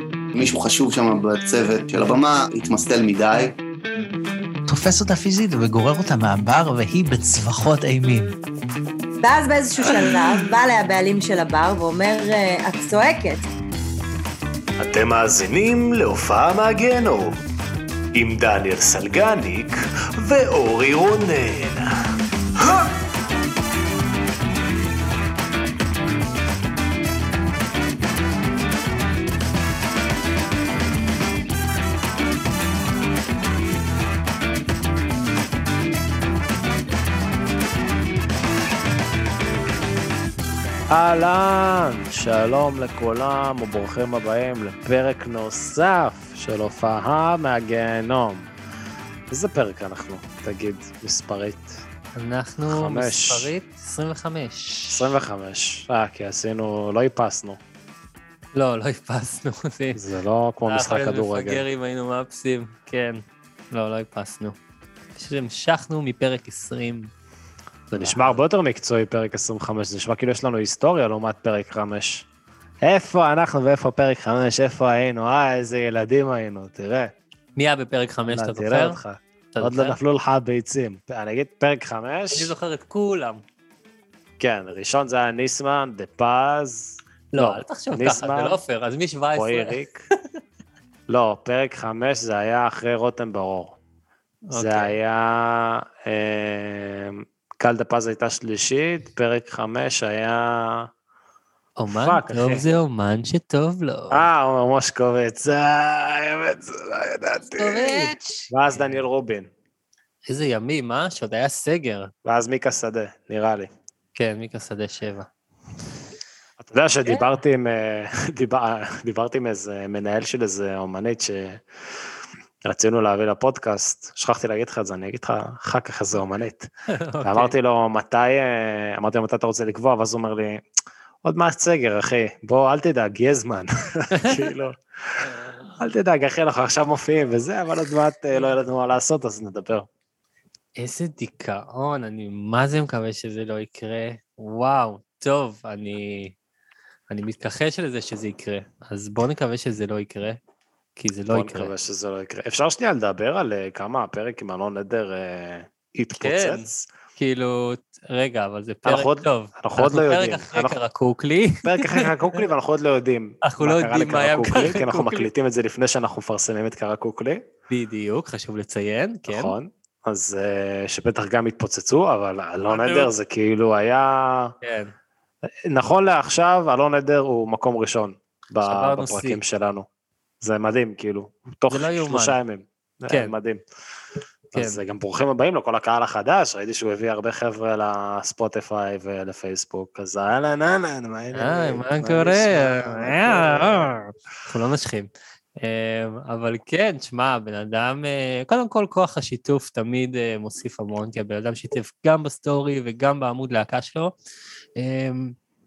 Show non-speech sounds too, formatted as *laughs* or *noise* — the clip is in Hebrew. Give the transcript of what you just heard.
מישהו חשוב שם בצוות של הבמה התמסטל מדי. תופס אותה פיזית וגורר אותה מהבר, והיא בצווחות אימים. ואז באיזשהו שלב בא אליה הבעלים של הבר ואומר, "אה, את צועקת. אתם מאזינים להופעה מהגיהנום, עם דניאל סלגניק ואורי רונן. אהלן, שלום לכולם וברוכים הבאים לפרק נוסף של הופעה מהגיהנום. איזה פרק אנחנו, תגיד, מספרית? אנחנו חמש. מספרית 25. 25. אה, כי עשינו, לא איפסנו. לא, לא איפסנו. *laughs* זה- זה לא כמו היה יכול משחק להיות מפגר כדורגל. אם היינו מאפסים, כן. לא, לא איפסנו. פשוט המשכנו מפרק 20. זה נשמע הרבה יותר מקצועי, פרק 25, זה נשמע כאילו יש לנו היסטוריה לעומת פרק 5. איפה אנחנו ואיפה פרק 5, איפה היינו? אה, איזה ילדים היינו, תראה. מי היה בפרק 5, אתה אה, תראה זוכר? אותך. אתה עוד זוכר? לא נפלו לך הביצים. אני אגיד פרק 5. אני זוכר את כולם. כן, ראשון זה היה ניסמן, דה פז, לא, לא, אל תחשוב ככה, ניסמן, זה לא פייר, אז מי 17? רועי ריק. *laughs* לא, פרק חמש זה היה אחרי רותם ברור. זה אוקיי. היה... אה, קל דה פז הייתה שלישית, פרק חמש היה... אומן פאק, טוב אחי. זה אומן שטוב לו. אה, עומר מושקוביץ, אה, האמת, זה לא ידעתי. מוסקוביץ'. ואז דניאל רובין, איזה ימים, אה? שעוד היה סגר. ואז מיקה שדה, נראה לי. כן, מיקה שדה 7. אתה כן. יודע שדיברתי עם, אה, *laughs* דיבר, דיברתי עם איזה מנהל של איזה אומנית שרצינו להביא לפודקאסט, שכחתי להגיד לך את זה, אני אגיד לך אחר כך איזה *laughs* אומנית. אוקיי. ואמרתי לו, מתי, אה, אמרתי לו, מתי אתה רוצה לקבוע? ואז הוא אומר לי, עוד מעט סגר, אחי, בוא, אל תדאג, יהיה זמן. *laughs* *laughs* כאילו, אל תדאג, אחי, אנחנו עכשיו מופיעים וזה, אבל עוד מעט אה, לא יהיה לנו מה לעשות, אז נדבר. איזה דיכאון, אני מה זה מקווה שזה לא יקרה. וואו, טוב, אני, אני מתכחש לזה שזה יקרה, אז בואו נקווה שזה לא יקרה, כי זה לא בוא יקרה. נקווה שזה לא יקרה. אפשר שנייה לדבר על אה, כמה הפרק עם אלון עדר אה, כן. התפוצץ? כאילו, רגע, אבל זה פרק עוד- טוב. אנחנו עוד לא יודעים. פרק אחרי אנחנו- קרקוקלי, *laughs* פרק אחרי קרקוקלי, ואנחנו עוד לא יודעים. אנחנו מה לא קרה יודעים מה היה עם לקרקוקלי, כי אנחנו קרקוקלי. מקליטים את זה לפני שאנחנו מפרסמים את קרקוקלי, בדיוק, חשוב לציין, כן. נכון? אז אה, שבטח גם התפוצצו, אבל אלון בדיוק. עדר זה כאילו היה... כן. נכון לעכשיו, אלון עדר הוא מקום ראשון ב- שברנו בפרקים שיא. שלנו. זה מדהים, כאילו. תוך זה לא יאומן. שלושה ימים. זה כן. מדהים. כן. אז אה, גם ברוכים הבאים לכל הקהל החדש, ראיתי שהוא הביא הרבה חבר'ה לספוטיפיי ולפייסבוק, אז אהלן אהלן, מה אה, העניינים? מה נשמע? קורה? מה קורה? אה, אנחנו לא נשכים. אמ, אבל כן, שמע, בן אדם, אה, קודם כל כוח השיתוף תמיד אה, מוסיף המון, כי הבן אדם שיתף גם בסטורי וגם בעמוד להקה שלו. אמ,